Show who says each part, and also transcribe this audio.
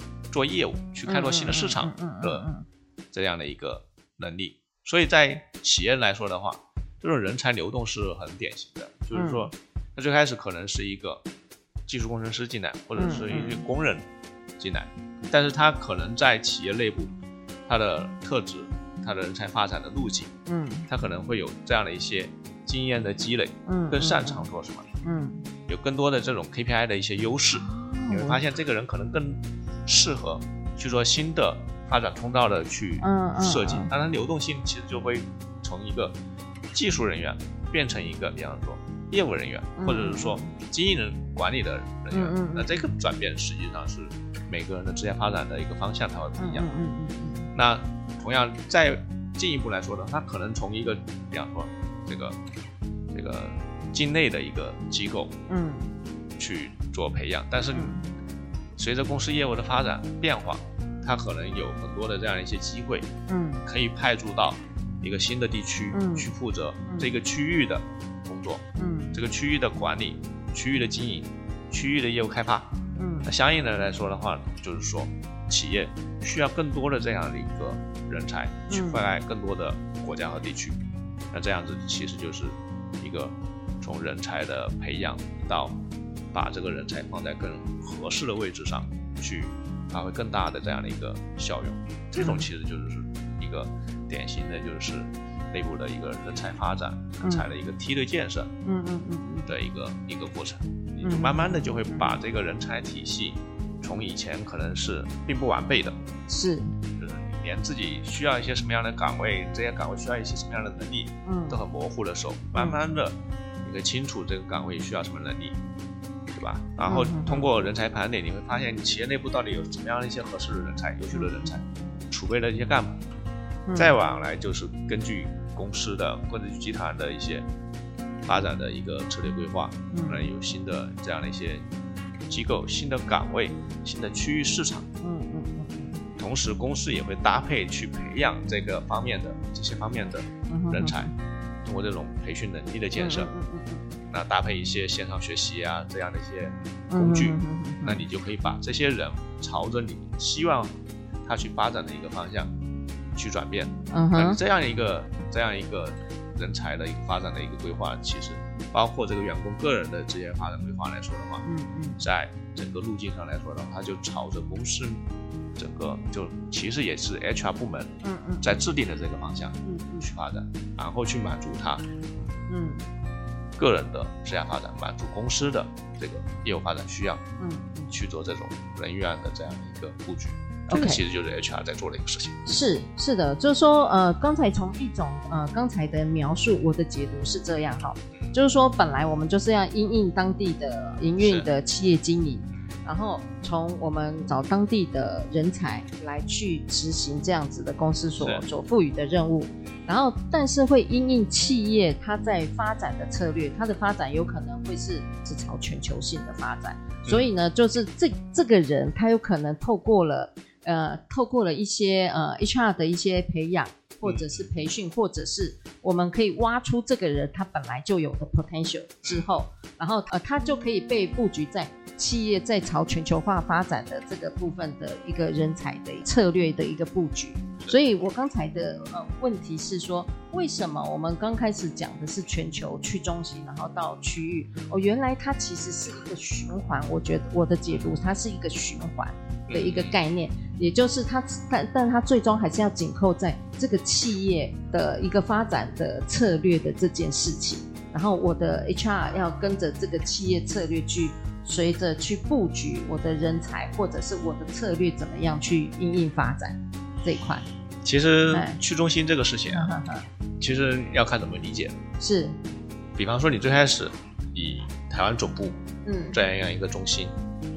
Speaker 1: 做业务，去开拓新的市场
Speaker 2: 嗯嗯嗯嗯嗯
Speaker 1: 的这样的一个能力。所以在企业来说的话，这种人才流动是很典型的，就是说，
Speaker 2: 嗯
Speaker 1: 他最开始可能是一个技术工程师进来，或
Speaker 2: 嗯
Speaker 1: 者是一些工人进来，但是他可能在企业内部，他的特质、他的人才发展的路径，
Speaker 2: 嗯
Speaker 1: 他可能会有这样的一些经验的积累，
Speaker 2: 嗯，
Speaker 1: 更擅长做什么，
Speaker 2: 嗯，
Speaker 1: 有更多的这种 KPI 的一些优势。
Speaker 2: 嗯，
Speaker 1: 你会发现这个人可能更适合去做新的发展通道的去
Speaker 2: 嗯嗯
Speaker 1: 设计
Speaker 2: 嗯。
Speaker 1: 当然，流动性其实就会从一个技术人员变成一个，比方说业务人员，
Speaker 2: 嗯
Speaker 1: 或者是说经营人管理的人
Speaker 2: 嗯嗯
Speaker 1: 员
Speaker 2: 嗯。
Speaker 1: 那这个转变实际上是每个人的职业发展的一个方向，它会不
Speaker 2: 嗯
Speaker 1: 一样
Speaker 2: 嗯。嗯嗯
Speaker 1: 那同样再进一步来说呢，他可能从一个，比方说这个这个境内的一个机构
Speaker 2: 嗯
Speaker 1: 去做培养，但是
Speaker 2: 嗯
Speaker 1: 随着公司业务的发展变化，它可能有很多的这样一些机会，
Speaker 2: 嗯
Speaker 1: 可以派驻到一个新的地区
Speaker 2: 嗯
Speaker 1: 去负责
Speaker 2: 嗯
Speaker 1: 这个区域的工作、
Speaker 2: 嗯
Speaker 1: 这个区域的管理、区域的经营、区域的业务开发。
Speaker 2: 嗯
Speaker 1: 那相应的来说的话，就是说企业需要更多的这样的一个人才去
Speaker 2: 嗯
Speaker 1: 覆盖更多的国家和地区。那这样子其实就是一个从人才的培养到把这个人才放在更合适的位置上去发挥更大的这样的一个效用。这种其实就是一个典型的就是内部的一个人才发展、人才的一个梯队建设。
Speaker 2: 嗯嗯嗯
Speaker 1: 的一个一个过程，你
Speaker 2: 嗯
Speaker 1: 就慢慢的就会把这个人才体系，从以前可能是并不完备的，
Speaker 2: 嗯，是，
Speaker 1: 就是你连自己需要一些什么样的岗位，这些岗位需要一些什么样的能力
Speaker 2: 嗯
Speaker 1: 都很模糊的时候，慢慢的你会清楚这个岗位需要什么能力，对吧？然后
Speaker 2: 嗯嗯
Speaker 1: 通过人才盘点，你会发现你企业内部到底有什么样的一些合适的人才、优秀的人才，储备了一些干部，
Speaker 2: 嗯
Speaker 1: 再往来就是根据公司的或者集团的一些发展的一个策略规划，
Speaker 2: 嗯
Speaker 1: 可能有新的这样的一些机构、新的岗位、新的区域市场，
Speaker 2: 嗯嗯嗯
Speaker 1: 同时公司也会搭配去培养这个方面的这些方面的
Speaker 2: 嗯嗯
Speaker 1: 人才，通过这种培训能力的建设，
Speaker 2: 嗯嗯嗯
Speaker 1: 那搭配一些线上学习啊这样的一些
Speaker 2: 嗯
Speaker 1: 工具，
Speaker 2: 嗯嗯嗯嗯
Speaker 1: 那你就可以把这些人朝着你希望他去发展的一个方向去转变。
Speaker 2: 嗯
Speaker 1: 那你
Speaker 2: 哼
Speaker 1: 这样一个这样一个人才的一个发展的一个规划，其实包括这个员工个人的职业发展规划来说的话，
Speaker 2: 嗯嗯
Speaker 1: 在整个路径上来说的话，它就朝着公司整个就其实也是 HR 部门
Speaker 2: 嗯嗯
Speaker 1: 在制定的这个方向
Speaker 2: 嗯嗯
Speaker 1: 去发展，然后去满足他
Speaker 2: 嗯
Speaker 1: 个人的啊职业发展，满足公司的这个业务发展需要，
Speaker 2: 嗯
Speaker 1: 去做这种人员的这样一个布局。这
Speaker 2: OK
Speaker 1: 个其实就是 HR 在做的一个事情。
Speaker 2: 是是的，就是说，呃，刚才从一种呃刚才的描述，我的解读是这样哈，就是说，本来我们就是要因应当地的营运
Speaker 1: 是
Speaker 2: 的企业经营，然后从我们找当地的人才来去执行这样子的公司所
Speaker 1: 是
Speaker 2: 所赋予的任务，然后但是会因应企业它在发展的策略，它的发展有可能会是是朝全球性的发展，所以呢，就是这这个人他有可能透过了。呃，透过了一些呃 HR 的一些培养，或者是培训，或者是我们可以挖出这个人他本来就有的 potential 之后，然后呃，他就可以被布局在企业在朝全球化发展的这个部分的一个人才的策略的一个布局。所以我刚才的呃问题是说，为什么我们刚开始讲的是全球去中心，然后到区域？哦，原来它其实是一个循环。我觉得我的解读，它是一个循环的一
Speaker 1: 嗯
Speaker 2: 个概念，也就是它，但但它最终还是要紧扣在这个企业的一个发展的策略的这件事情。然后我的 HR 要跟着这个企业策略去。随着去布局我的人才，或者是我的策略怎么样去应应发展这一块，
Speaker 1: 其实
Speaker 2: 哎
Speaker 1: 去中心这个事情啊，其实要看怎么理解。
Speaker 2: 是，
Speaker 1: 比方说，你最开始以台湾总部
Speaker 2: 嗯，
Speaker 1: 这样一个中心，